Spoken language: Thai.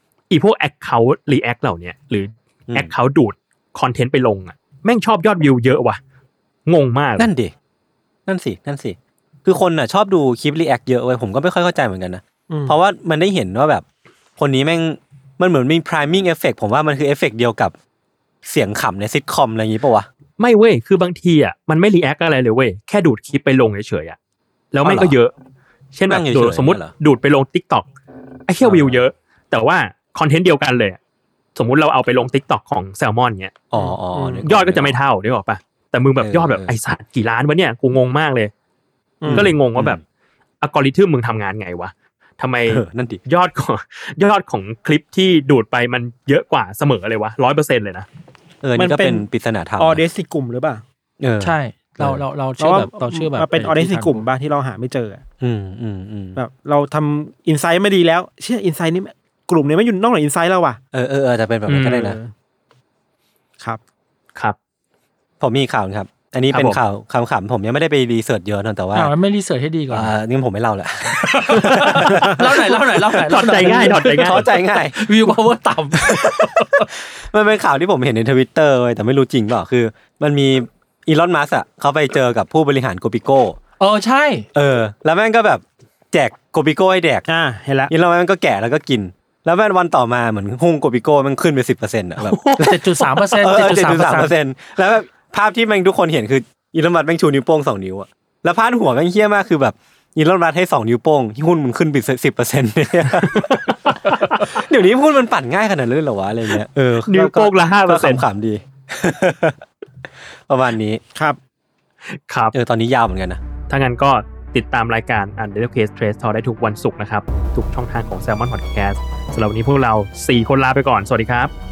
อีพวกแอคเคาท์รีแอคเหล่าเนี้ยหรืออแอคเคาท์ดูดคอนเทนต์ไปลงอะแม่งชอบยอดวิวเยอะว่ะ งงมากเลย นั่นดินั่นสิ นั่นสิ คือคนน่ะ ชอบดูคลิปรีแอคเยอะเว้ยผมก็ไม่ค่อยเข้าใจเหมือนกันนะ อืม เพราะว่ามันได้เห็นว่าแบบ คนนี้แม่ง มันเหมือนมี priming effect ผมว่ามันคือเอฟเฟกเดียวกับเสียงขำในซิทคอมอะไรอย่างงี้ปะวะ ไม่เว้ย คือบางทีอะมันไม่รีแอคอะไรเลยเว้ย แค่ดูดคลิปไปลงเฉยๆอะแล้วแม่งก็เยอะ เช่นแบ นั่ บ งเฉยๆ ดูดสมมติ เหรอ ดูดไปลงทิกตอกไอ้แค่ อ่า วิวเยอะ แต่ว่าคอนเทนต์เดียวกันเลยอะสมมุติเราเอาไปลงทิกตอกของแซลมอนเนี้ย อ๋ออ๋ออ๋อนึ ยอดก็จะไม่เท่าได้บอกปะแต่มึงแบบ เออย อดแบบ เออ ไอสัตว์กี่ล้านวะเนี่ยกูงงมากเลย ก็เลยงงว่าแบบอัลกอริทึมมึงทำงานไงวะทำไม เออนั่นดิ ยอดของ ยอดของคลิปที่ดูดไปมันเยอะกว่าเสมอเลยวะร้อยเปอร์เซ็นเลยนะ เออ นี่ก็เป็น มันเป็น ปริศนาธรรม อ นะ อเดสในกลุ่มหรือเปล่า เออ ใช่เราเราเราเชื่อแบบเราเชื่อแบบ มันเป็นออเดสในกลุ่มบ้างที่เราหาไม่เจออะ อืมอืมอืม แบบเราทำอินไซต์ไม่ดีแล้ว เชื่ออินไซต์นี่กลุ่มเนี่ยไม่อยุ่นอกเหนืออินไซต์แล้วว่ะ เออเออเออจะเป็นแบบนั้นก็ได้นะ เออครับ ครับ ผมมีข่าวนะครับ อันนี้ ครับ เป็น ผม ข่าวขำๆผมยังไม่ได้ไปรีเสิร์ชเยอะนะแต่ว่า อ่าไม่รีเสิร์ชให้ดีก่อน อ่างั้นผมไม่เล่าละ เล่าหน่อยเล่าหน่อยเล่าหน่อย ถอดใจง่ายถอดใจง่าย เข้าใจง่าย วิวพาวเวอร์ต่ มันเป็นข่าวที่ผมเห็นในทวิตเตอร์เลยแต่ไม่รู้จริงเปล่าคือ มันมีอีลอนมัสอะเขาไปเจอกับผู้บริหารโกปิโก้ ำเออใช่ เออ แล้วแม่งก็แบบแจกโกปิโก้ให้แดก อ่าเห็นแล้ว อีลอนมัสมันก็แกะแล้วก็กิน แล้วแม่งวันต่อมาเหมือนหุ้งโกปิโก้มันขึ้นไปสิบเปอร์เซ็นต์อะแบบ เจ็ดจุดสามเปอร์เซ็นต์ เออ เจ็ดจุด เจ็ด สาม จุดสามเปเปอร์เซ็นอ ต์ ร์เซ็นต์แล้วแบบภาพที่แม่งทุกคนเห็นคืออีลอนมัสแม่งชูนิ้วโป้งสองนิ้วอะแล้วพาดหัวแม่งเฮี้ยมากคือแบบอีลอนมัสให้สองนิ้วโป้งหุ้นมันขึ้นไปสิบเปอร์เซ็นต์เนี่ยเดี๋ยวนี้หุ้นมันปั่นง่ายขนาดนั้นเลยเหรอวะอะไรเงี้ยเออ นิ้วโป้งละห้าเป ก็ อร์เซ็น ขำๆดี ประมาณนี้ ครับ ครับ เออตอนนี้ยาวเหมือนกันนะ ถ้างั้นก็ติดตามรายการ u n d e r c a s e Trace Talk ได้ทุกวันศุกร์นะครับ ทุกช่องทางของ Salmon Podcast สำหรับวันนี้พวกเราสี่คนลาไปก่อนสวัสดีครับ